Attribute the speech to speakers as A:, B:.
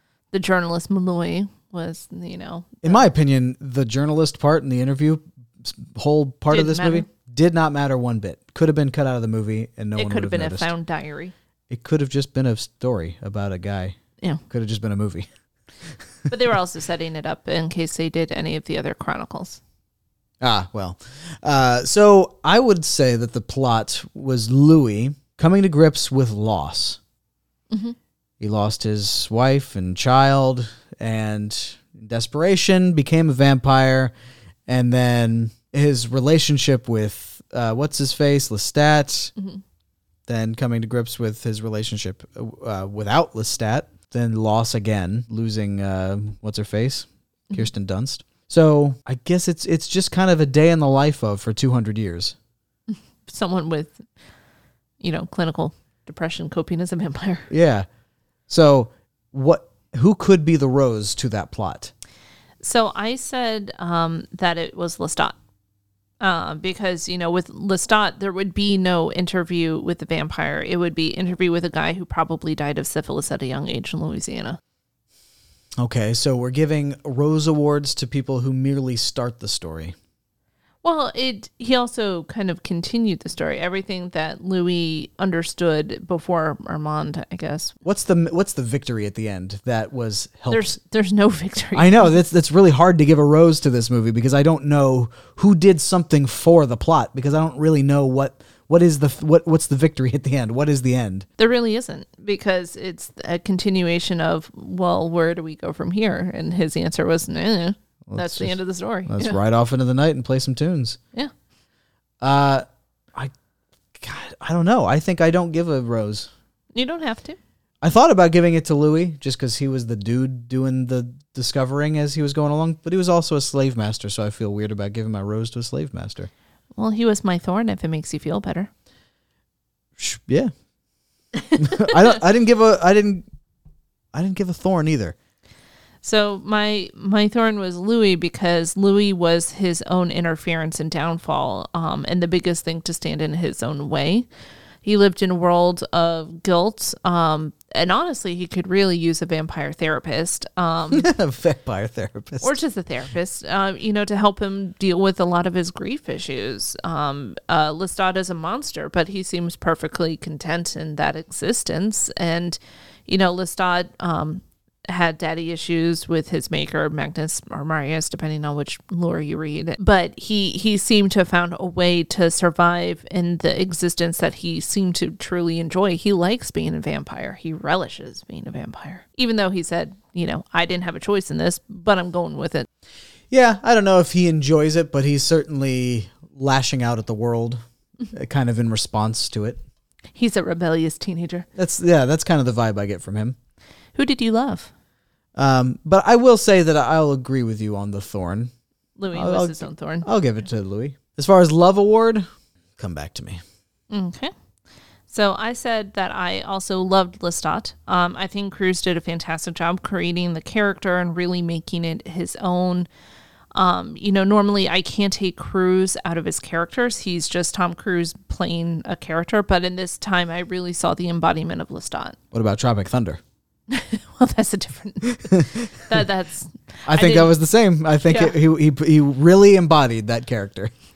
A: the journalist Malloy was, you know,
B: In my opinion, the journalist part in the interview s- whole part of
A: Didn't
B: this movie
A: matter.
B: did not matter one bit. Could have been cut out of the movie and no
A: it
B: one
A: could
B: would
A: have been
B: noticed.
A: a found diary.
B: it could have just been a story about a guy.
A: Yeah.
B: Could have just been a movie.
A: But they were also setting it up in case they did any of the other chronicles.
B: Ah, well. Uh, so I would say that the plot was Louis coming to grips with loss.
A: Mhm.
B: He lost his wife and child, and in desperation became a vampire, and then his relationship with uh, what's his face Lestat, then coming to grips with his relationship uh, without Lestat, then loss again, losing uh, what's her face, Mm-hmm. Kirsten Dunst. So I guess it's it's just kind of a day in the life of for two hundred years.
A: Someone with, you know, clinical depression coping as a vampire.
B: Yeah. So what? Who could be the rose to that plot?
A: So I said um, that it was Lestat. Uh, because you know, with Lestat, there would be no interview with the vampire. It would be interview with a guy who probably died of syphilis at a young age in Louisiana.
B: Okay, so we're giving rose awards to people who merely start the story.
A: Well, it he also kind of continued the story. Everything that Louis understood before Armand, I guess.
B: What's the what's the victory at the end that was helped?
A: There's there's no victory.
B: Oh. I know that's that's really hard to give a rose to this movie because I don't know who did something for the plot because I don't really know what what is the what what's the victory at the end? What is the end?
A: There really isn't because it's a continuation of well, where do we go from here? And his answer was, nah, that's the
B: just-
A: end of the story.
B: Let's
A: yeah.
B: ride off into the night and play some tunes.
A: Yeah.
B: Uh, I, God, I don't know. I think I don't give a rose.
A: You don't have to.
B: I thought about giving it to Louis just because he was the dude doing the discovering as he was going along, but he was also a slave master, so I feel weird about giving my rose to a slave master.
A: Well, he was my thorn if it makes you feel better.
B: Sh- Yeah, I don't. I didn't give a. I didn't. I didn't give a thorn either.
A: So my my thorn was Louis because Louis was his own interference and downfall, um, and the biggest thing to stand in his own way. He lived in a world of guilt, um, and honestly, he could really use a vampire therapist, um,
B: a vampire therapist.
A: or just a therapist, um, you know, to help him deal with a lot of his grief issues. Um, uh, Lestat is a monster, but he seems perfectly content in that existence. And, you know, Lestat um, had daddy issues with his maker, Magnus or Marius, depending on which lore you read. But he, he seemed to have found a way to survive in the existence that he seemed to truly enjoy. He likes being a vampire, he relishes being a vampire, even though he said, you know, I didn't have a choice in this, but I'm going with it.
B: Yeah, I don't know if he enjoys it, but he's certainly lashing out at the world, uh, kind of in response to it.
A: He's a rebellious teenager
B: That's yeah, that's kind of the vibe I get from him.
A: Who did you love?
B: Um, but I will say that I'll agree with you on the thorn.
A: Louis
B: I'll,
A: was
B: I'll-
A: his own thorn.
B: I'll give it to Louis. As far as love award, come back to me.
A: Okay. So I said that I also loved Lestat. Um, I think Cruz did a fantastic job creating the character and really making it his own. Um, you know, normally I can't take Cruz out of his characters. He's just Tom Cruise playing a character. But in this time, I really saw the embodiment of Lestat.
B: What about Tropic Thunder?
A: Well, that's a different. that, that's.
B: I, think that
A: didn't-
B: was the same. I think
A: Yeah.
B: it, he, he he really embodied that character.